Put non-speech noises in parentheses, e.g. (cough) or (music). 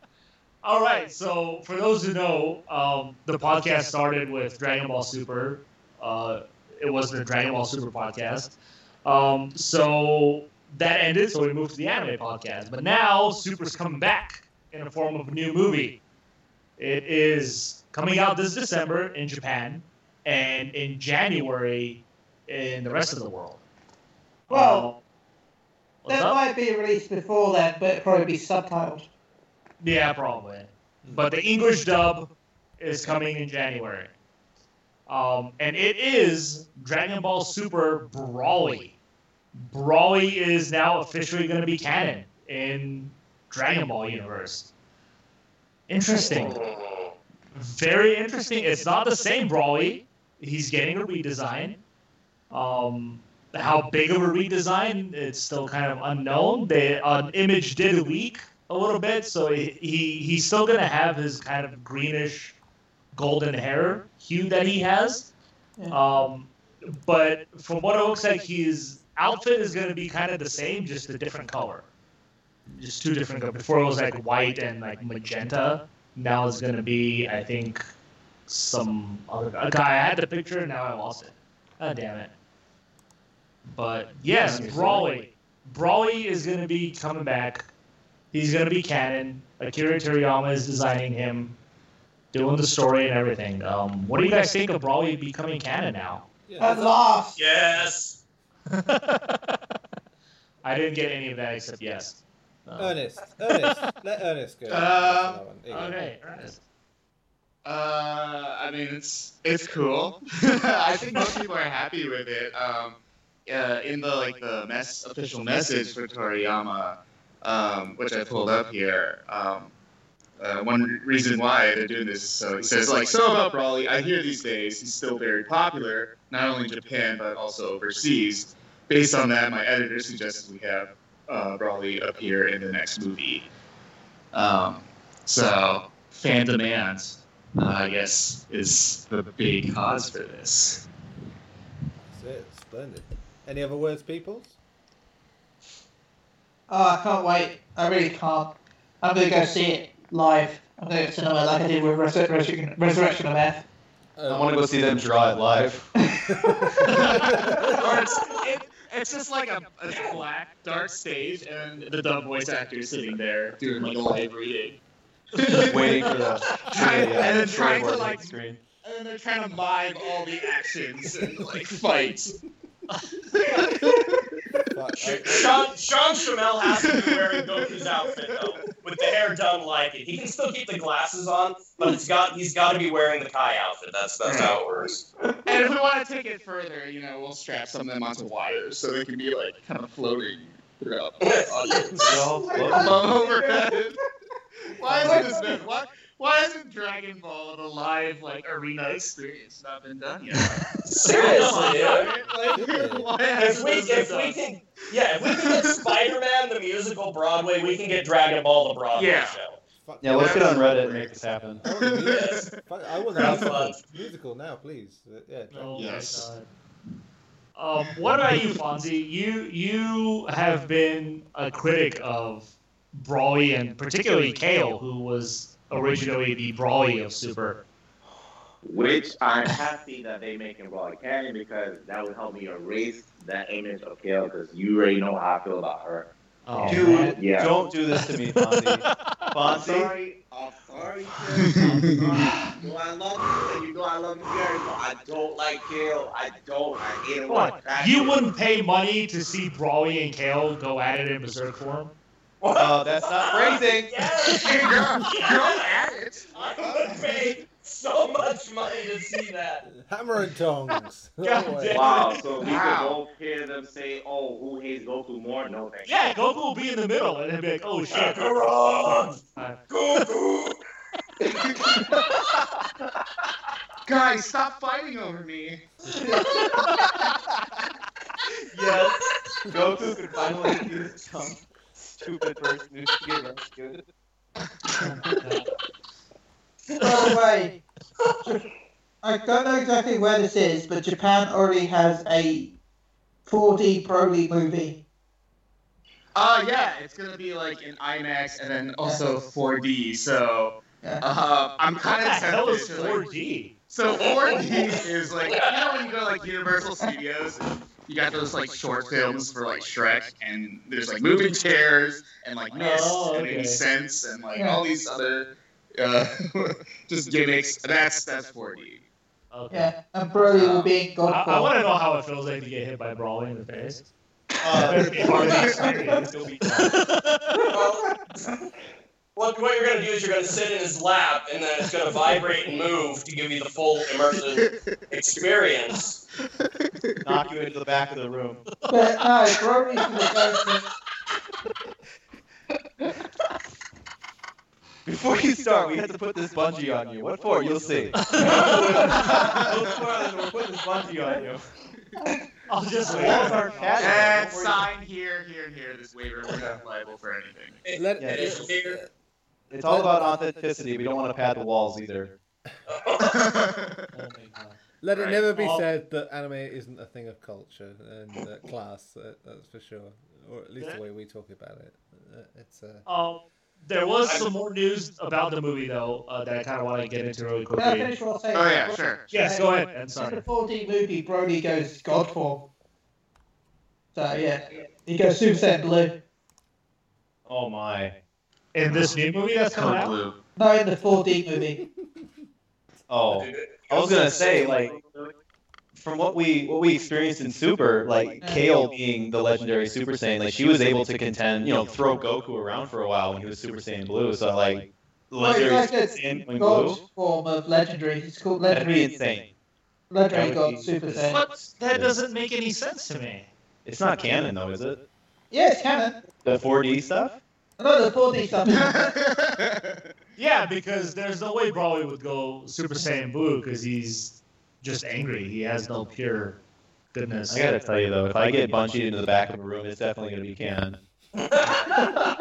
All right. So for those who know, um, the podcast started with Dragon Ball Super. Uh, it was the Dragon Ball Super podcast. Um, so that ended. So we moved to the anime podcast. But now Super's coming back in the form of a new movie. It is coming out this December in Japan and in January in the rest of the world. Well, that up? might be released before that, but it'll probably be subtitled. Yeah, probably. But the English dub is coming in January. Um, and it is Dragon Ball Super Broly. Broly is now officially going to be canon in Dragon Ball universe. Interesting. Very interesting. It's not the same Broly. He's getting a redesign. Um, how big of a redesign, it's still kind of unknown. The an image did leak a little bit, so he, he he's still going to have his kind of greenish golden hair hue that he has. Yeah. Um, but from what it looks like, his outfit is going to be kind of the same, just a different color. Just two different colors. Before it was like white and like magenta. Now it's going to be, I think, some other a guy. I had the picture, now I lost it. God damn it. But yes, Broly. Broly is going to be coming back. He's going to be canon. Akira Toriyama is designing him, doing the story and everything. Um, what do you guys think of Broly becoming canon now? Yeah, At last. Yes. I didn't get any of that except yes. Uh, Ernest, Ernest, (laughs) let Ernest go. Uh, That's another one. There you go. okay, Ernest. Uh, I mean, it's it's cool. (laughs) I think most people are happy with it. Um, uh, in the like the mess official message for Toriyama, um, which I pulled up here. Um, uh, one reason why they're doing this is so he says like so about Broly. I hear these days he's still very popular, not only in Japan but also overseas. Based on that, my editor suggested we have uh, Broly appear in the next movie. Um, so fan demand, uh, I guess, is the big cause for this. That's it. Splendid. Any other words, peoples? Oh, I can't wait. I really can't. I'm gonna go see it live. I'm gonna go to cinema like I did with Resurrection, Resurrection of F. I want to go see them draw it live. (laughs) or it's, (laughs) it, it's just like a, a black, dark stage, and the dub voice actor is sitting there doing like a live reading. Waiting for the, Trying- the, uh, and then trying to storyboard like, screen. and then they're trying to mime all the actions and like fights. (laughs) Fuck, I- Sean, Sean Schemmel has to be wearing Goku's outfit though, with the hair done like it. He can still keep the glasses on, but it's got he's got to be wearing the Kai outfit. That's that's how it works. And if we want to take it further, you know, we'll strap some of them onto wires so they can be like kind of floating throughout the (laughs) audience. (laughs) Above overhead. Why isn't this? Why, why isn't Dragon Ball the live like arena experience not been done yet? (laughs) Seriously, dude. Like, why If we this been if we can yeah if we can get Spider Man the musical Broadway, we can get Dragon Ball the Broadway Yeah. show. yeah, let's get on Reddit and make this happen. I want a musical. I want a musical. musical now, please. Uh, Yeah. Oh Yes. my god. Um, what about you, Fonzie? You you have been a critic of Broly and particularly Kale, who was originally the Broly of Super. Which I'm happy that they make making Raw canon because that would help me erase that image of Kale because you already know how I feel about her. Oh, Dude. Yeah. Don't do this to me, (laughs) Fonzie. I'm Fonzie? sorry. I'm sorry, Kale. I'm sorry. You I love you, and you know I love you very much. I don't like Kale. I don't. I hate him. What? You wouldn't pay money to see Broly and Kale go at it in Berserk form? Oh, that's not phrasing. Yes, (laughs) Girl, yes. girl at it. I would pay so much money to see that. Hammer and tongs. (laughs) God Oh. Wow. So we Wow. could both hear them say, "Oh, who hates Goku more?" No, thank. Yeah, Goku will be in the middle and he'll be like, oh shit. Kakarot! Uh, Goku! (laughs) Guys, stop fighting over me. yes, Goku could finally use some stupid person who gave us good. By the way, I don't know exactly where this is, but Japan already has a 4D Broly movie. Uh, yeah, it's gonna be like in IMAX and then also 4D. So Yeah. uh, I'm what kind the of hell is tempted to, like, 4D? So 4D is like you know when you go to like Universal Studios, you got those like short films for like Shrek, and there's like moving chairs and like Mist Oh, and okay. Eighty Cents and like Yeah. all these other uh, (laughs) just gimmicks. That's that's 4D. Okay. Yeah, and Broly will be in God I, I want to know how it feels like to get hit by Broly in the face. Uh, part of the experience. (laughs) It'll be fun. Well, What, what you're going to do is you're going to sit in his lap, and then it's going to vibrate and move to give you the full immersive experience. Knock you into the back of the room. But no, Broly's gonna go to Before you start, we have to put this bungee on you. What for? You'll see. (laughs) no spoilers, we're putting this bungee on you. I'll just The wait. walls. And sign here, here, here. This waiver, we're not liable for anything. Let, Yeah, It is here. It's all about authenticity. We don't want to pad the walls either. (laughs) let it Right. never be said that anime isn't a thing of culture and uh, class. Uh, that's for sure, or at least the way we talk about it. Uh, it's uh, Um, there was some more news about the movie though uh, that I kind of want to get into really Can I quickly. finish what I'm saying? oh yeah, sure. Yes, go ahead. And In sorry. the 4D movie, Broly goes God form. So yeah, he goes Super Saiyan Blue. Oh my. In this new movie that's coming out. blue. No, in the 4D movie. (laughs) Oh. I was gonna say, like, from what we what we experienced in Super, like Kale being the legendary Super Saiyan, like she was able to contend, you know, throw Goku around for a while when he was Super Saiyan Blue. So like, Well, legendary like Super a Saiyan when God blue, form of legendary. He's called that'd be legendary. insane. Legendary That God be- Super Saiyan. But that doesn't make any sense to me. It's not canon though, is it? Yeah, it's canon. The 4D stuff? No, the 4D stuff. Yeah, because there's no way Broly would go Super Saiyan Blue because he's just angry. He has no pure goodness. I gotta tell you though, if I get bungeed into the back of a room, it's definitely gonna be canon. (laughs)